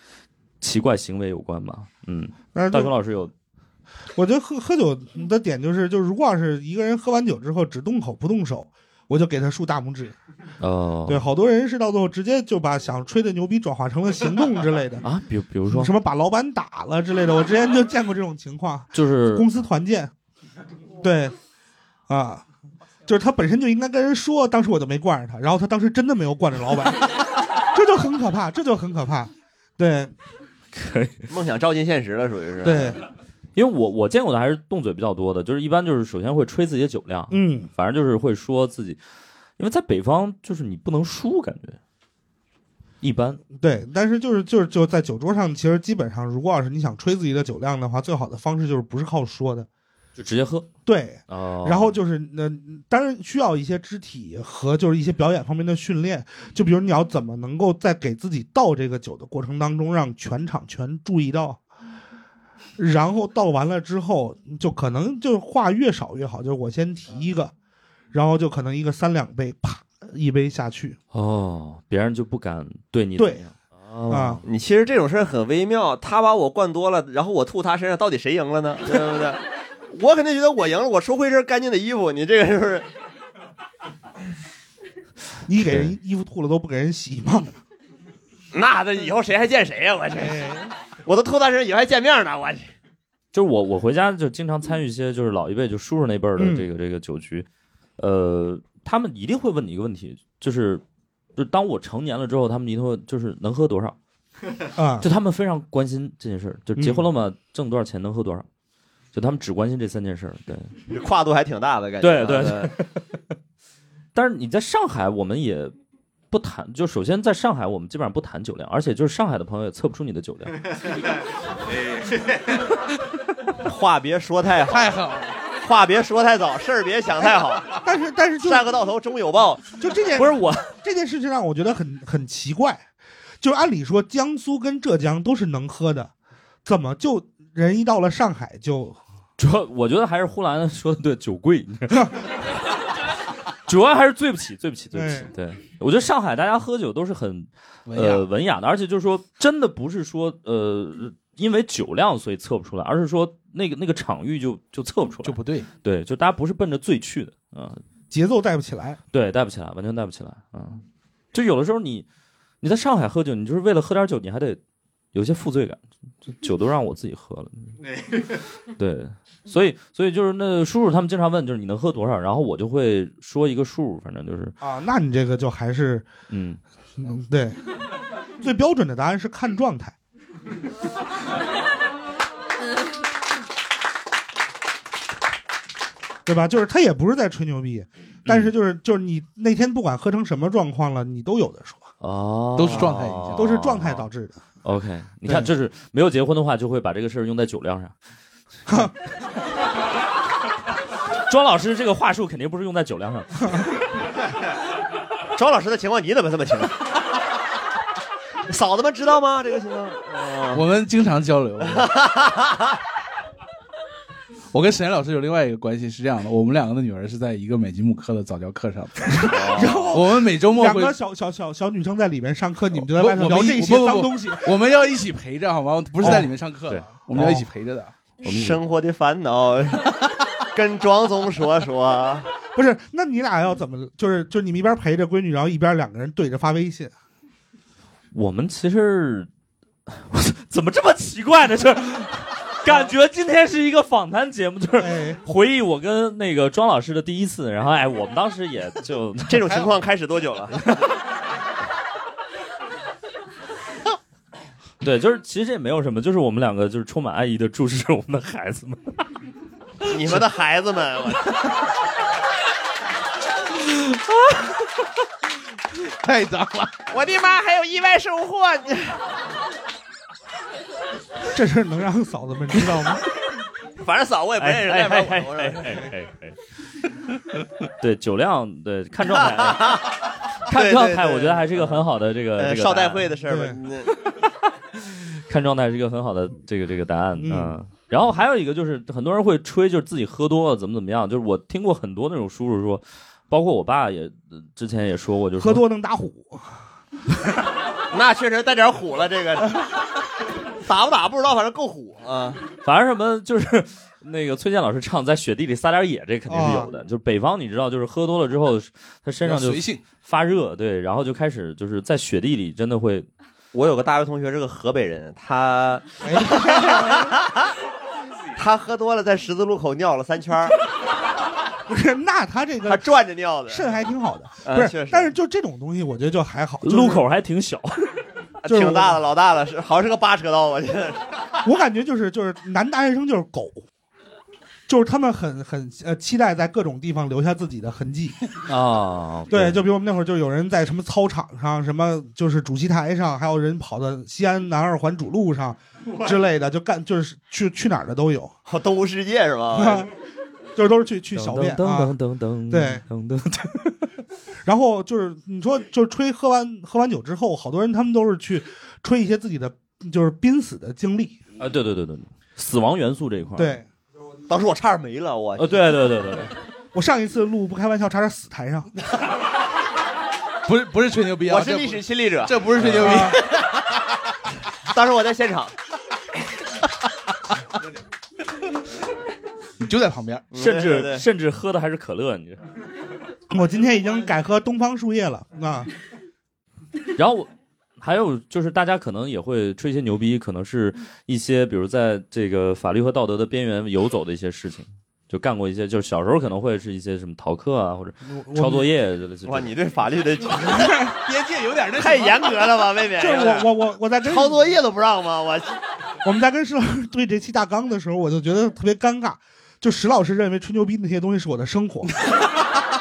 奇怪行为有关吧。嗯，那大熊就老师有我觉得喝喝酒的点就是，就如果要是一个人喝完酒之后只动口不动手，我就给他竖大拇指。哦，对，好多人是到最后直接就把想吹的牛逼转化成了行动之类的啊，比比如说什么把老板打了之类的，我之前就见过这种情况。就 是公司团建，对，啊，就是他本身就应该跟人说，当时我就没惯着他，然后他当时真的没有惯着老板，这就很可怕，这就很可怕。对可以。梦想照进现实了，属于是。对，，因为我我见过的还是动嘴比较多的，就是一般就是首先会吹自己的酒量，嗯，反正就是会说自己，因为在北方就是你不能输，感觉一般对。但是就是就是就在酒桌上，其实基本上，如果要是你想吹自己的酒量的话，最好的方式就是不是靠说的，就直接喝对。哦然后就是那、当然需要一些肢体和就是一些表演方面的训练，就比如你要怎么能够在给自己倒这个酒的过程当中，让全场全注意到。然后倒完了之后，就可能就是话越少越好，就是我先提一个，然后就可能一个三两杯，啪一杯下去。哦，别人就不敢对你对怎么样哦啊你其实这种事儿很微妙，他把我灌多了，然后我吐他身上，到底谁赢了呢？对不对？ 我肯定觉得我赢了，我收回一身干净的衣服，你这个是不是？你给人衣服吐了都不给人洗吗？ 那这以后谁还见谁呀、我这哎 我都吐他身上，以后还见面呢，我去。就是我我回家就经常参与一些就是老一辈就叔叔那辈儿的嗯这个、这个酒局，呃，他们一定会问你一个问题，就是就当我成年了之后，他们一定会就是能喝多少，啊，就他们非常关心这件事儿，就结婚了嘛，嗯挣多少钱，能喝多少，就他们只关心这三件事儿。对，这跨度还挺大的感觉啊。对对对 但是你在上海，我们也不谈，就首先在上海，我们基本上不谈酒量，而且就是上海的朋友也测不出你的酒量。 话别说太好，太好了，话别说太早，事儿别想太 好，哎但是但是就善恶到头终有报。就这件不是我，这件事情让我觉得很很奇怪，就是按理说江苏跟浙江都是能喝的，怎么就人一到了上海就 主要我觉得还是呼兰说的对，酒贵。 主要还是对不起，对不起，对不起。对，我觉得上海大家喝酒都是很嗯文雅、呃文雅的，而且就是说，真的不是说呃因为酒量所以测不出来，而是说那个那个场域就就测不出来，就不对。对，就大家不是奔着醉去的啊、节奏带不起来？对，带不起来，完全带不起来啊、嗯就有的时候你你在上海喝酒，你就是为了喝点酒，你还得有些负罪感，就酒都让我自己喝 了。对，所以所以就是那叔叔他们经常问，就是你能喝多少，然后我就会说一个数，反正就是啊，那你这个就还是嗯，嗯对，最标准的答案是看状态。对吧？就是他也不是在吹牛逼，但是就是就是你那天不管喝成什么状况了，你都有的说，哦，都是状态影响都是状态导致的。 OK，你看，这是没有结婚的话，就会把这个事儿用在酒量上。 庄老师这个话术肯定不是用在酒量 上。周老师的情况你怎么这么清楚？嫂子们知道吗？这个情况？ 我们经常交流。我跟沈岩老师有另外一个关系是这样的，我们两个的女儿是在一个美吉姆科的早教课上的，哦然后我们每周末两会个小小小小女生在里面上课，你们就在不外头我聊们这一些不不脏不东西。我们要一起陪着好吗？不是在里面上课的，啊对我们要一起陪着的。哦生活的烦恼， 跟庄总说说。 不是，那你俩要怎么？就是就是你们一边陪着闺女，然后一边两个人对着发微信。我们其实 怎么这么奇怪呢？这 感觉今天是一个访谈节目，就是哎，回忆我跟那个庄老师的第一次。然后，哎，我们当时也就 这种情况开始多久 了？ 对，就是其实也没有什么，就是我们两个就是充满爱意的注视我们的孩子们。 你们的孩子们，我 太脏了，我的妈，还有意外收获！这事儿能让嫂子们知道 吗？反正嫂我也不认识，哎再不哎然我哎我哎哎哎对酒量，对看状态， 哎看状态，我觉得还是一个很好的这个呃这个少答代案会的事儿吧对。 那看状态是一个很好的这个这个答案，嗯嗯。然后还有一个就是，很多人会吹，就是自己喝多了怎么怎么样。就是我听过很多那种叔叔说，包括我爸也呃之前也说过，就是说喝多能打虎， 那确实带点虎了， 这个打不打不知道，反正够虎啊！反正什么就是那个崔健老师唱在雪地里撒点野，这肯定是有的。就是北方你知道，就是喝多了之后，他身上就随性。发热，对，然后就开始就是在雪地里真的会，我有个大学同学是个河北人，他哎他喝多了在十字路口尿了三圈儿， 不是？那他这他个转着尿的。肾还挺好的，呃不确是？实但是就这种东西，我觉得就还好。就是路口还挺小，就是啊挺大的，老大了，是好像是个八车道 吧？这我感觉就是就是男大学生就是狗，就是他们很很呃期待在各种地方留下自己的痕迹。啊，对，就比如我们那会儿就有人在什么操场上，什么就是主席台上，还有人跑到西安南二环主路上之类的，就干就是去去哪儿的都有，好动物世界是吗？就是都是 去去小便啊。噔噔噔，对噔噔，然后就是你说就是吹喝完喝完酒之后，好多人他们都是去吹一些自己的就是濒死的经历。啊，对对对对，对死亡元素这一块，，对当时我差点没了，我呃，对对对对，对我上一次录不开玩笑，差点死台上。不是不是吹牛逼啊，我是这不历史亲历者，这不是吹牛逼，当时我在现场，你就在旁边。甚对对至对甚至喝的还是可乐，你知道。我今天已经改喝东方树叶了 啊。 然后我还有就是，大家可能也会吹一些牛逼，可能是一些比如在这个法律和道德的边缘游走的一些事情，就干过一些，就是小时候可能会是一些什么逃课啊，或者我我抄作业之类的。哇，你对法律的 边界有点那太 严格了吧，未免就是有点我我我我在跟抄作业都不让吗？我 我们在跟石老师对这期大纲的时候，我就觉得特别尴尬。就石老师认为吹牛逼那些东西是我的生活，